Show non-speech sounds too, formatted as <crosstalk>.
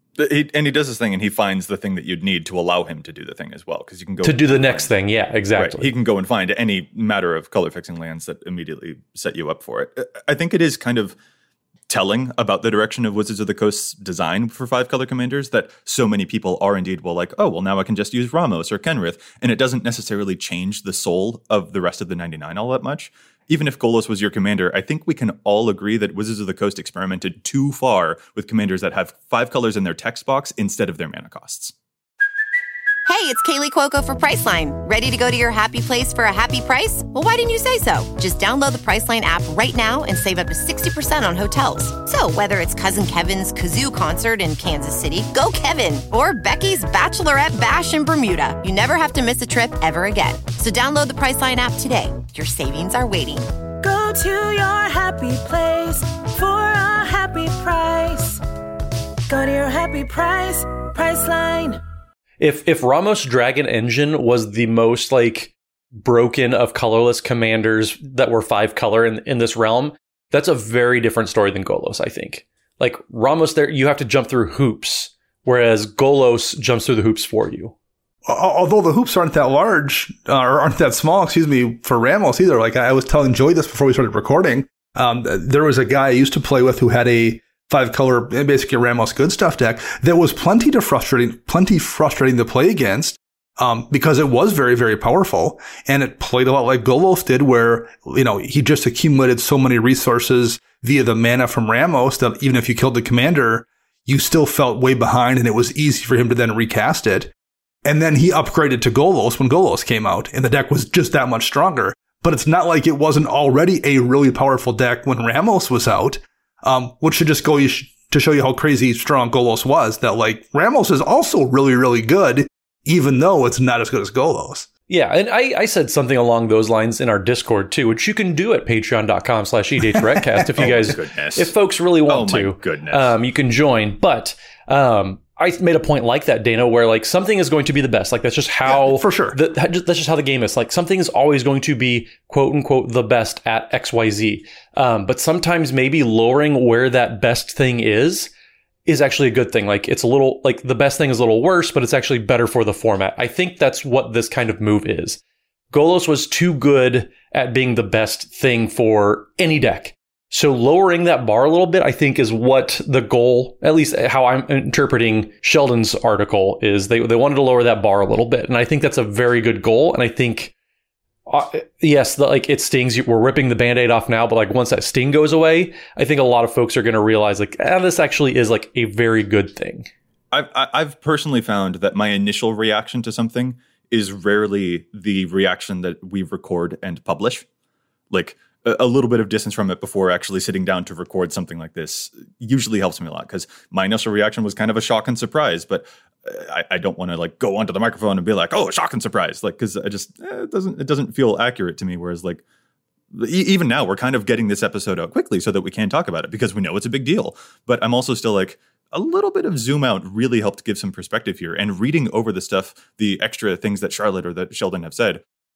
He, and he does his thing and he finds the thing that you'd need to allow him to do the thing as well. Because you can go to do the next thing. Yeah, exactly. Right. He can go and find any matter of color fixing lands that immediately set you up for it. I think it is kind of telling about the direction of Wizards of the Coast's design for five color commanders that so many people are indeed well like, oh, well now I can just use Ramos or Kenrith. And it doesn't necessarily change the soul of the rest of the 99 all that much. Even if Golos was your commander, I think we can all agree that Wizards of the Coast experimented too far with commanders that have five colors in their text box instead of their mana costs. Hey, it's Kaley Cuoco for Priceline. Ready to go to your happy place for a happy price? Well, why didn't you say so? Just download the Priceline app right now and save up to 60% on hotels. So, whether it's Cousin Kevin's Kazoo concert in Kansas City, go Kevin, or Becky's Bachelorette Bash in Bermuda, you never have to miss a trip ever again. So, download the Priceline app today. Your savings are waiting. Go to your happy place for a happy price. Go to your happy price, Priceline. If if Ramos Dragon Engine was the most like broken of colorless commanders that were five color in, in this realm, that's a very different story than Golos, I think. Like Ramos there you have to jump through hoops, whereas Golos jumps through the hoops for you. Although the hoops aren't that large, uh, or aren't that small, excuse me, for Ramos either. Like I was telling Joy this before we started recording. Um, there was a guy I used to play with who had a five color, basically Ramos good stuff deck that was plenty to frustrating, plenty frustrating to play against. Um, because it was very, very powerful and it played a lot like Golos did where, you know, he just accumulated so many resources via the mana from Ramos that even if you killed the commander, you still felt way behind and it was easy for him to then recast it. And then he upgraded to Golos when Golos came out and the deck was just that much stronger. But it's not like it wasn't already a really powerful deck when Ramos was out um, which should just go to show you how crazy strong Golos was. That like Ramos is also really, really good, even though it's not as good as Golos. Yeah, and I, I said something along those lines in our Discord too, which you can do at patreon.com slash edhrecast if you <laughs> oh, guys, oh, if folks really want oh, to. goodness. Um, you can join. But um, I made a point like that, Dana, where like something is going to be the best. Like that's just how yeah, for sure. The, that's just how the game is. Like something is always going to be quote unquote the best at X Y Z. Um, but sometimes maybe lowering where that best thing is is actually a good thing. Like it's a little like the best thing is a little worse, but it's actually better for the format. I think that's what this kind of move is. Golos was too good at being the best thing for any deck. So lowering that bar a little bit, I think, is what the goal, at least how I'm interpreting Sheldon's article, is they, they wanted to lower that bar a little bit. And I think that's a very good goal. And I think, uh, yes, the, like it stings. We're ripping the band aid off now, but like once that sting goes away, I think a lot of folks are going to realize like, ah, this actually is like a very good thing. I've, I've personally found that my initial reaction to something is rarely the reaction that we record and publish. Like, a little bit of distance from it before actually sitting down to record something like this usually helps me a lot because my initial reaction was kind of a shock and surprise but i, I don't want to like go onto the microphone and be like oh shock and surprise like because i just eh, it doesn't it doesn't feel accurate to me whereas like even now we're kind of getting this episode out quickly so that we can talk about it because we know it's a big deal but i'm also still like a little bit of zoom out really helped give some perspective here and reading over the stuff the extra things that charlotte or that sheldon have said